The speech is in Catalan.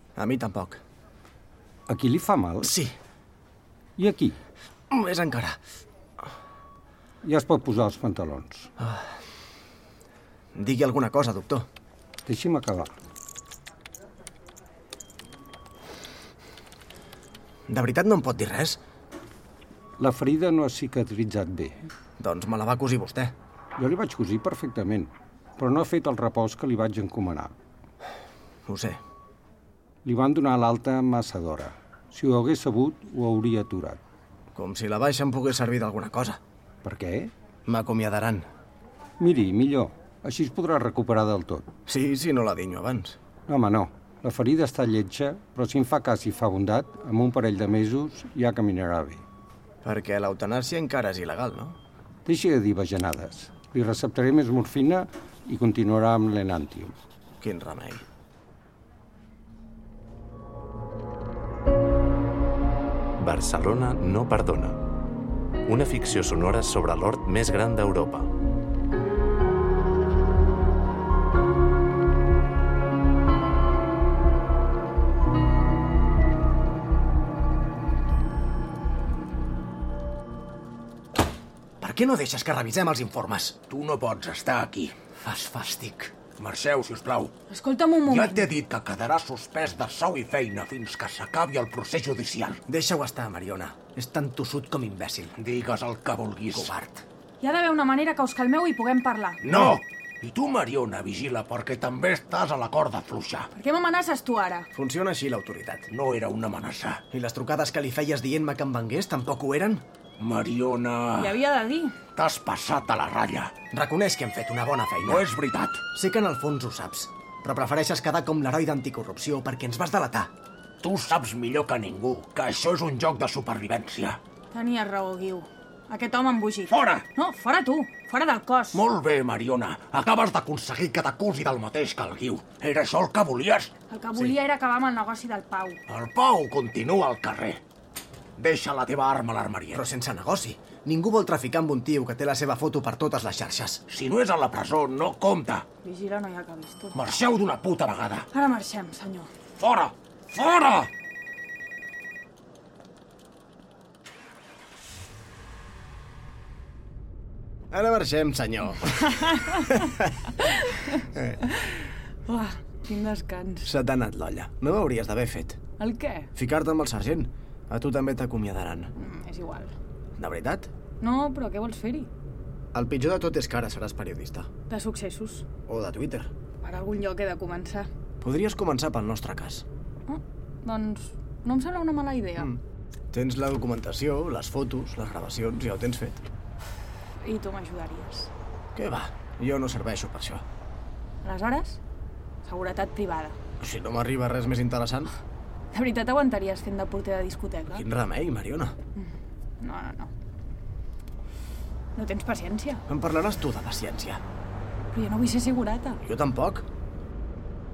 A mi tampoc. A qui li fa mal? Sí, I a qui? més encara. Ja es pot posar els pantalons. Digui alguna cosa, doctor. Deixi'm acabar. De veritat no em pot dir res? La ferida no ha cicatritzat bé. Doncs me la va cosir vostè. Jo li vaig cosir perfectament, però no ha fet el repòs que li vaig encomanar. Ho sé. Li van donar l'alta massa d'hora. Si ho hagués sabut, ho hauria aturat. Com si la baixa em pogués servir d'alguna cosa. Per què? M'acomiadaran. Miri, millor. Així es podrà recuperar del tot. Sí, si no la dinyo abans. No, home, no. La ferida està lletja, però si en fa cas i fa bondat, amb un parell de mesos ja caminarà bé. Perquè l'eutanàsia encara és il·legal, no? Deixi de dir bajanades. Li receptaré més morfina i continuarà amb l'enantium. Quin remei. Barcelona no perdona. Una ficció sonora sobre l'hort més gran d'Europa. Per què no deixes que revisem els informes? Tu no pots estar aquí. Fas fàstic. Marxeu, si us plau. Escolta'm un Ja moment. t'he dit que quedarà suspès de sou i feina fins que s'acabi el procés judicial. Deixa-ho estar, Mariona. És tan tossut com imbècil. Digues el que vulguis. Covard. Hi ha d'haver una manera que us calmeu i puguem parlar. No! I tu, Mariona, vigila, perquè també estàs a la corda fluixa. Per què m'amenaces tu ara? Funciona així l'autoritat. No era una amenaça. I les trucades que li feies dient-me que em vengués tampoc ho eren? Li Mariona, havia de dir. t'has passat a la ratlla. Reconeix que hem fet una bona feina. No és veritat. Sé que en el fons ho saps, però prefereixes quedar com l'heroi d'anticorrupció perquè ens vas delatar. Tu saps millor que ningú que això és un joc de supervivència. Tenies raó, Guiu. Aquest home embogit. Fora! No, fora tu. Fora del cos. Molt bé, Mariona. Acabes d'aconseguir que t'acusi del mateix que el Guiu. Era això el que volies? El que volia era acabar amb el negoci del Pau. El Pau continua al carrer. Deixa la teva arma a l'armeria. Però sense negoci. Ningú vol traficar amb un tio que té la seva foto per totes les xarxes. Si no és a la presó, no compta. Vigila, no hi ha que visto. Marxeu d'una puta vegada. Ara marxem, senyor. Fora! Fora! Ara marxem, senyor. Uah, quin descans. Se t'ha anat l'olla. No ho hauries d'haver fet. El què? Ficar-te amb el sergent. A tu també t'acomiadaran. Mm, és igual. De veritat? No, però què vols fer-hi? El pitjor de tot és que ara seràs periodista. De successos. O de Twitter. Per algun lloc he de començar. Podries començar pel nostre cas. Oh, doncs no em sembla una mala idea. Tens la documentació, les fotos, les gravacions, ja ho tens fet. I tu m'ajudaries. Què va? Jo no serveixo per això. Aleshores, seguretat privada. Si no m'arriba res més interessant, De veritat aguantaries fent de porter de discoteca? quin remei, Mariona. No, no, no. No tens paciència, Em parlaràs tu de paciència. però jo no vull ser segurata. Jo tampoc.